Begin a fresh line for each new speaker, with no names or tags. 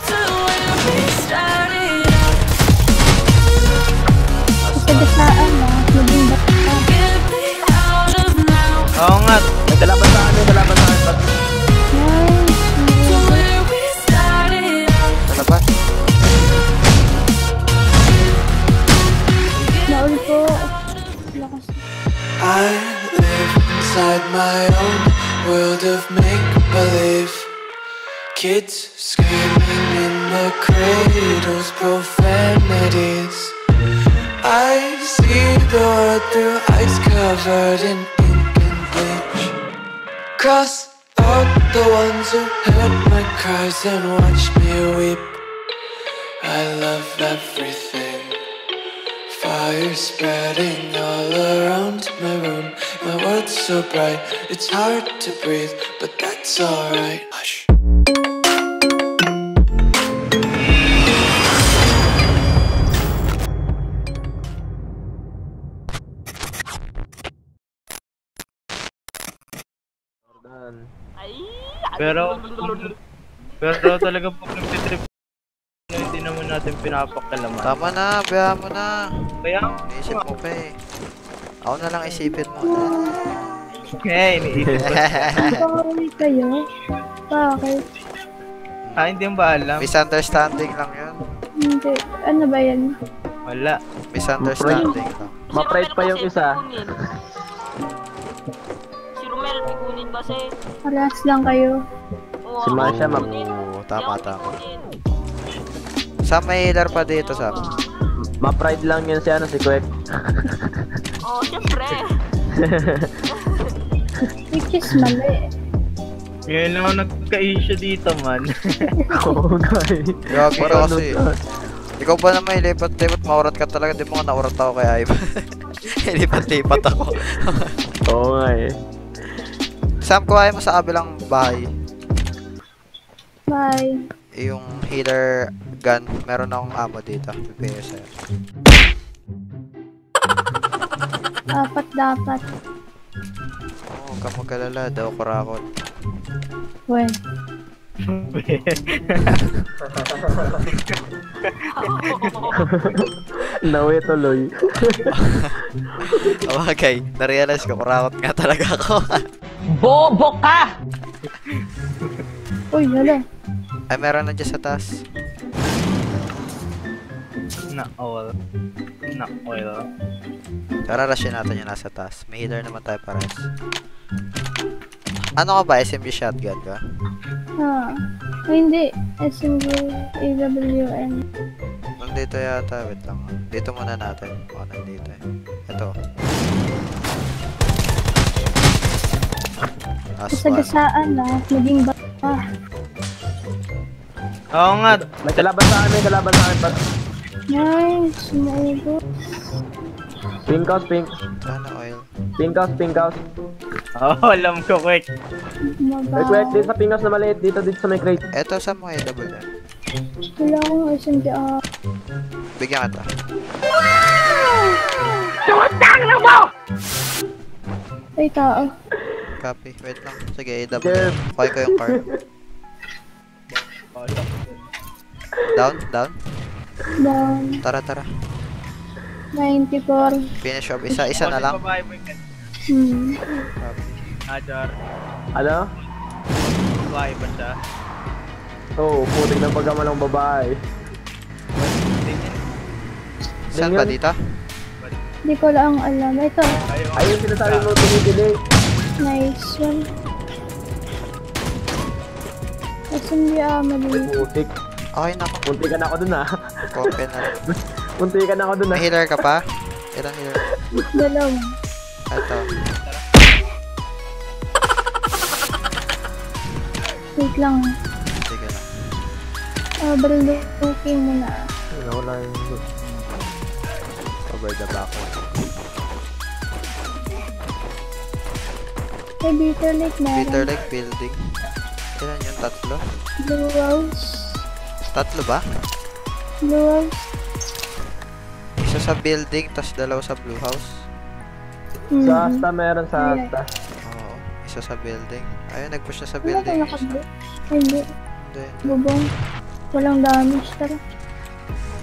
Sa gitnaan na, maging bata.
Oo nga.
May kalaban sa akin, may kalaban sa akin.
Sa labas.
Naul po. Lakas.
I live inside my own world of make-believe. Kids screaming in the cradles, profanities. I see the world through ice covered in ink and bleach. Cross out the ones who heard my cries and watched me weep. I love everything Fire spreading all around my room. My world's so bright, it's hard to breathe, but that's alright. Hush.
Jordan?
Pero, pero talaga pag nagtitrip na hindi naman natin pinapakalaman.
Tama na. Biya mo na.
Kaya,
Iisip mo pa eh. Ako na lang isipin mo.
eh, iniisip ko.
Bakit kayo? Bakit?
Ah, hindi mo ba alam?
Misunderstanding lang yun.
Hindi. Ano ba yan?
Wala.
Misunderstanding lang.
Ma-pride pa yung isa.
Si Romel, pikunin kasi.
Parehas lang kayo.
Si Masha, ma-
pikunin.
Oo, tama, tama. Sa may healer pa dito, Sam.
Ma-pride lang yun si ano, si Kwek.
Oo, syempre.
Which is mali.
Ngayon lang ako nagka-issue dito, man.
Oo, guys.
Gagi ka
Parang
kasi. Ikaw ba naman ilipat-lipat, maurat ka talaga. Di mo nga naurat ako kay Ivan. Ilipat-lipat ako.
Oo nga eh.
Sam, kuhain mo sa kabilang bahay.
Bye.
Yung healer gun. Meron akong ammo dito. Ko sa'yo.
Apat dapat.
Oo, huwag mag-alala. Daw kurakot.
Well,
Nawi tuloy.
Okay, na-realize ko, kurakot nga talaga ako.
uy, hala.
Ay, meron na dyan sa taas.
Na oil. Na oil.
Tara, rushin natin yung nasa taas. May healer naman tayo pares. Ano ka ba? SMG shotgun ka?
Ah. Ay, hindi. SMG AWN.
Nandito yata. Wait lang. Dito muna natin. Baka nandito eh. Ito. Last
Sa
one.
gasaan na, maging bata.
Oo nga.
May kalaban sa akin, may kalaban sa akin.
Nice. Maubos.
Pink house, pink.
Sana oil.
Pink house, pink house.
Oo, oh, alam ko, quick.
May Kwek, dito sa pink house na maliit. Dito, dito sa may crate.
Ito sa mga double yan.
Wala akong SMG. Ah,
Bigyan kita.
ay, tao.
Copy. Wait lang. Sige, double. Okay ko yung card. Down, down.
Down.
Tara, tara.
94.
Finish off. Isa, isa na lang.
Hmm.
Ajar.
Ano?
Babae ba siya?
Oo, oh, putik ng pagkaman ng babae.
Saan ba dito?
Hindi ko lang alam. Ito.
Ayun, sinasabi mo, tumibili.
Nice one. SMG ah, mali.
Putik.
Okay na ako.
Punti ka na ako dun ah.
Copy na.
Punti ka na ako dun ah.
May healer ka pa? Ilang healer?
Dalawa.
Ito.
Wait lang.
Sige lang.
Ah, looking muna.
Nawala yung...
Cover the back.
May bitter lake meron.
Bitter Lake Building. Ilan yung tatlo?
Blue house.
Tatlo ba?
Blue house.
Isa sa building, tas dalawa sa blue house.
Sa
Mhm.
Asta meron sa. Asta.
Oo. Isa sa building. Ayun, nag-push na sa building.
nakablo? Hindi.
Hindi.
Bubong. Walang damage. Tara.